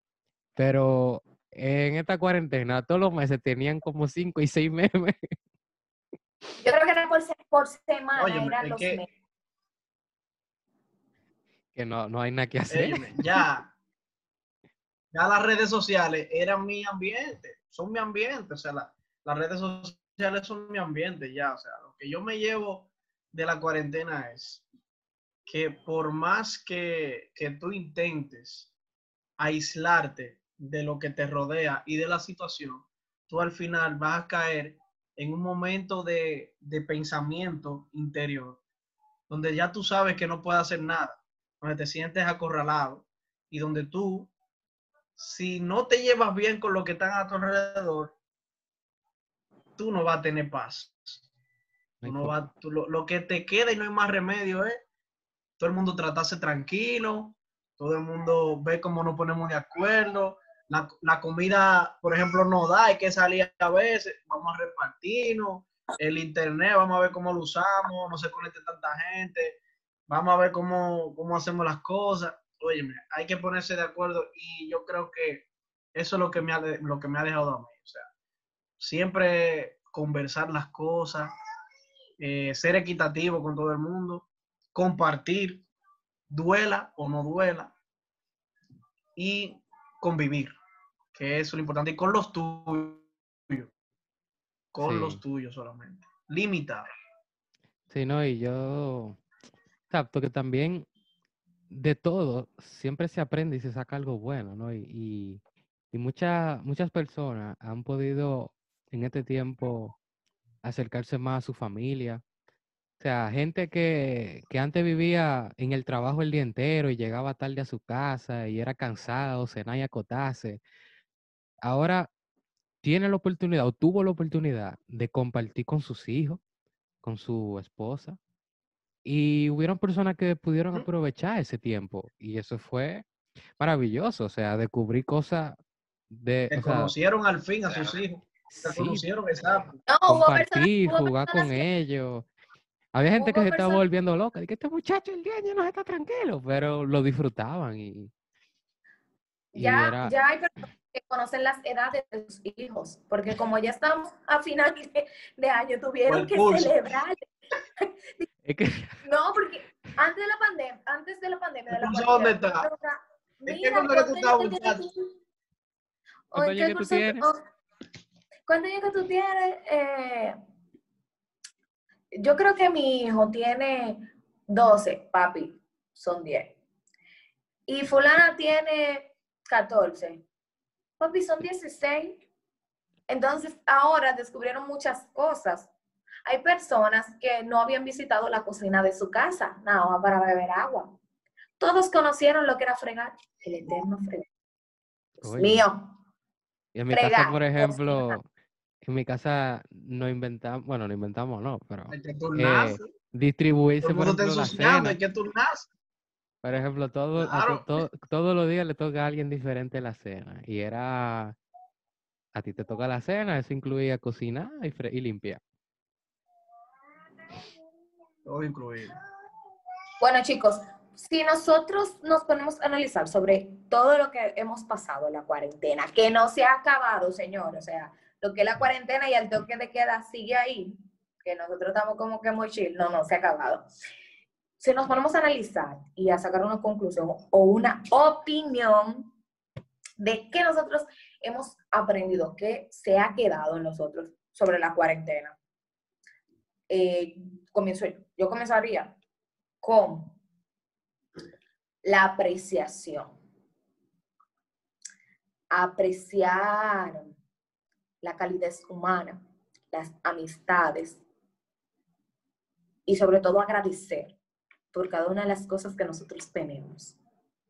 Pero en esta cuarentena, todos los meses tenían como cinco y seis memes. Yo creo que era por, se- por semana, eran los que- meses. Que no, no hay nada que hacer. Ya, ya las redes sociales eran mi ambiente, son mi ambiente, o sea, la- las redes sociales son mi ambiente ya, o sea, lo que yo me llevo de la cuarentena es que por más que, que tú intentes aislarte de lo que te rodea y de la situación, tú al final vas a caer en un momento de, de pensamiento interior, donde ya tú sabes que no puedes hacer nada donde te sientes acorralado y donde tú, si no te llevas bien con lo que están a tu alrededor, tú no vas a tener paz. Tú no vas- tú- lo, lo que te queda y no hay más remedio es todo el mundo tratarse tranquilo, todo el mundo ve cómo nos ponemos de acuerdo, la, la comida, por ejemplo, no da, hay que salir a veces, vamos a repartirnos, el internet, vamos a ver cómo lo usamos, no se conecte tanta gente, vamos a ver cómo, cómo hacemos las cosas. Óyeme, hay que ponerse de acuerdo y yo creo que eso es lo que me ha, lo que me ha dejado a mí. O sea, siempre conversar las cosas, eh, ser equitativo con todo el mundo, compartir, duela o no duela, y convivir, que eso es lo importante, y con los tuyos, con Sí. los tuyos solamente. Limitar. Sí, no, y yo, exacto, que también de todo siempre se aprende y se saca algo bueno, ¿no? Y, y, muchas muchas personas han podido en este tiempo acercarse más a su familia. O sea, gente que, que antes vivía en el trabajo el día entero y llegaba tarde a su casa y era cansado, cenar y acotarse. Ahora tiene la oportunidad o tuvo la oportunidad de compartir con sus hijos, con su esposa. Y hubieron personas que pudieron aprovechar ese tiempo. Y eso fue maravilloso. O sea, descubrir cosas de, Que o sea, conocieron al fin a sus hijos. Que sí, conocieron, exacto. No, hubo personas, compartir, hubo jugar personas con que- ellos. Había gente que se estaba personas- volviendo loca. De que este muchacho el día ya no está tranquilo, pero lo disfrutaban y, y ya, era, ya hay personas que conocen las edades de sus hijos, porque como ya estamos a final de, de año, tuvieron que curso. celebrar. Es que No, porque antes de la pandemia, antes de la pandemia, de ¿El la dónde está? ¿En qué que tú ¿cuántos estás, años que tienes muchacho? tú? ¿O ¿Cuántos en años qué que tú curso- tienes? o- ¿Cuántos años que tú tienes? Eh, yo creo que mi hijo tiene 12, papi, son 10. Y fulana tiene 14. Papi, son 16. Entonces, ahora descubrieron muchas cosas. Hay personas que no habían visitado la cocina de su casa, nada más para beber agua. Todos conocieron lo que era fregar, el eterno fregar. Dios Oye. mío. y en mi casa, por ejemplo, en mi casa no inventamos, bueno, no inventamos, no, pero. Todo distribuirse, por ejemplo, la cena. turnarse. Por ejemplo, todo, Claro. todos los días le toca a alguien diferente la cena. Y era, a ti te toca la cena, eso incluía cocinar y, y limpiar. Todo incluido. Bueno, chicos, si nosotros nos ponemos a analizar sobre todo lo que hemos pasado en la cuarentena, que no se ha acabado, señor, o sea, lo que es la cuarentena y el toque de queda sigue ahí, que nosotros estamos como que muy chill, no, no, se ha acabado. Si nos ponemos a analizar y a sacar una conclusión o una opinión de qué nosotros hemos aprendido, qué se ha quedado en nosotros sobre la cuarentena. Eh, comienzo yo. Yo comenzaría con la apreciación. Apreciar la calidez humana, las amistades y sobre todo agradecer por cada una de las cosas que nosotros tenemos,